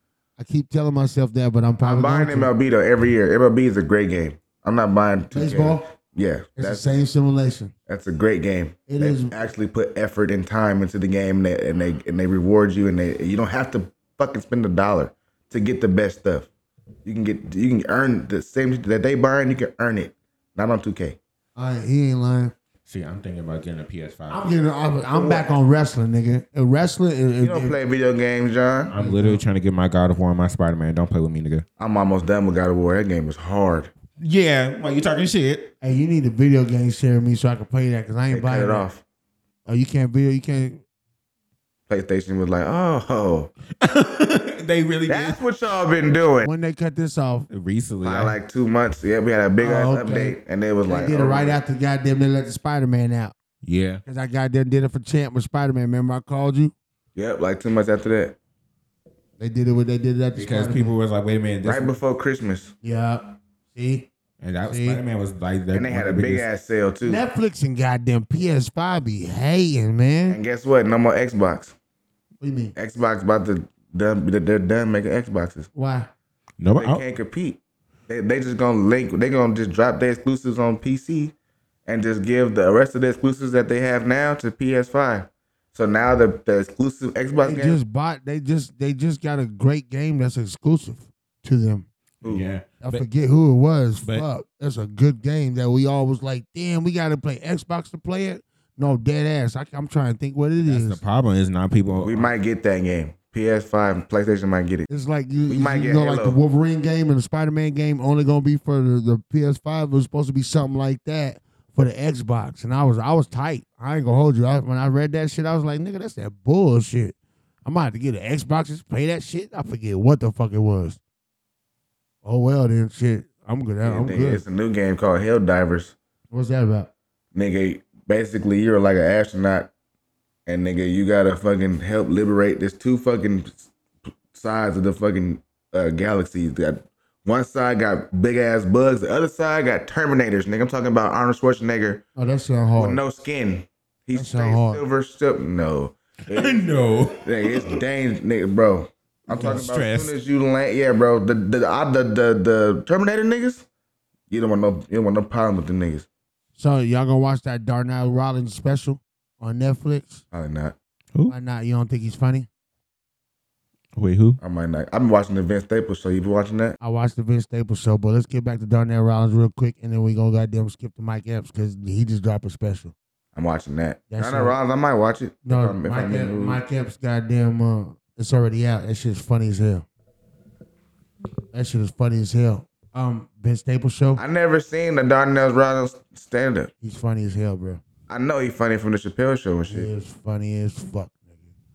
I keep telling myself that, but I'm probably I'm buying going to. MLB though every year. MLB is a great game. I'm not buying 2K. Baseball? Yeah, It's the that's same simulation. that's a great game. It they is- actually put effort and time into the game, and they, and they and they reward you, and they you don't have to fucking spend a dollar to get the best stuff. You can get you can earn the same shit that they buying. You can earn it, not on 2K. All right, he ain't lying. See, I'm thinking about getting a PS5. I'm getting. I'm, I'm back on wrestling, nigga. Uh, Wrestling. It, You don't play video games, John. I'm literally trying to get my God of War and my Spider Man. Don't play with me, nigga. I'm almost done with God of War. That game is hard. Yeah, well, you talking shit. Hey, you need a video game share with me so I can play that because I ain't They buying cut it off. Oh, you can't video. You can't. PlayStation was like, oh, they really that's what y'all been doing. When they cut this off, Recently, By like two months, yeah, we had a big Oh, ass okay. update, and it was they like, did it oh, right after goddamn they let the Spider Man out yeah, because I goddamn did it for Champ with Spider Man. Remember I called you? Yep, like two months after that, They did it. What they did it after because Spider-Man. people was like, "Wait a minute," this right before Christmas, Yeah. See, and that See? Spider Man was like, that and they one had a of the big biggest- ass sale too. Netflix and goddamn PS Five be hating, man. And guess what? No more Xbox. What do you mean? Xbox about to done. They're done making Xboxes. Why? They Nobody, can't compete. They, they just gonna link. They gonna just drop their exclusives on PC, and just give the rest of the exclusives that they have now to PS5. So now the, the exclusive Xbox They games. just bought. They just they just got a great game that's exclusive to them. yeah, I but, forget who it was. but- Fuck, that's a good game that we all was like, damn, we gotta play Xbox to play it. No, dead ass. I, am trying to think what it that's is. the problem is now people. we might get that game. PS5 and PlayStation might get it. it's like you, We might get you know, like the Halo. Wolverine game and the Spider Man game only gonna be for the, the PS5. It was supposed to be something like that for the Xbox, and I was I was tight. I ain't gonna hold you. I, when I read that shit, I was like, nigga, that's that bullshit. I'm about to get an Xbox just play that shit. I forget what the fuck it was. Oh well, then shit. I'm good. I'm Nigga, good. It's a new game called Hell Divers. What's that about? Nigga, basically you're like an astronaut, and nigga, you gotta fucking help liberate. There's two fucking sides of the fucking uh, galaxy. That one side got big ass bugs, the other side got Terminators. Nigga, I'm talking about Arnold Schwarzenegger Oh, that sound hard. with no skin. He's That sound hard. silver strip. No, It- no, Nigga, it's dangerous, nigga, bro. I'm talking about stressed. as soon as you land, yeah, bro. The the I, the, the the Terminator niggas, you don't want no you don't want no problem with them niggas. So y'all gonna watch that Darnell Rollins special on Netflix? Probably not. Why not? You don't think he's funny? wait, who? I might not. I've been watching the Vince Staples show. You been watching that? I watched the Vince Staples show, but let's get back to Darnell Rollins real quick, and then we gonna goddamn skip to Mike Epps because he just dropped a special. I'm watching that. That's That's China it. Rollins, I might watch it. No, if I'm- if Mike, I'm in Ep- the mood. Mike Epps, goddamn, uh, it's already out. That shit's funny as hell. That shit is funny as hell. Um, Ben Staples show. I never seen the Darnell Rollins stand up. He's funny as hell, bro. I know he's funny from the Chappelle show and shit. He is funny as fuck, nigga.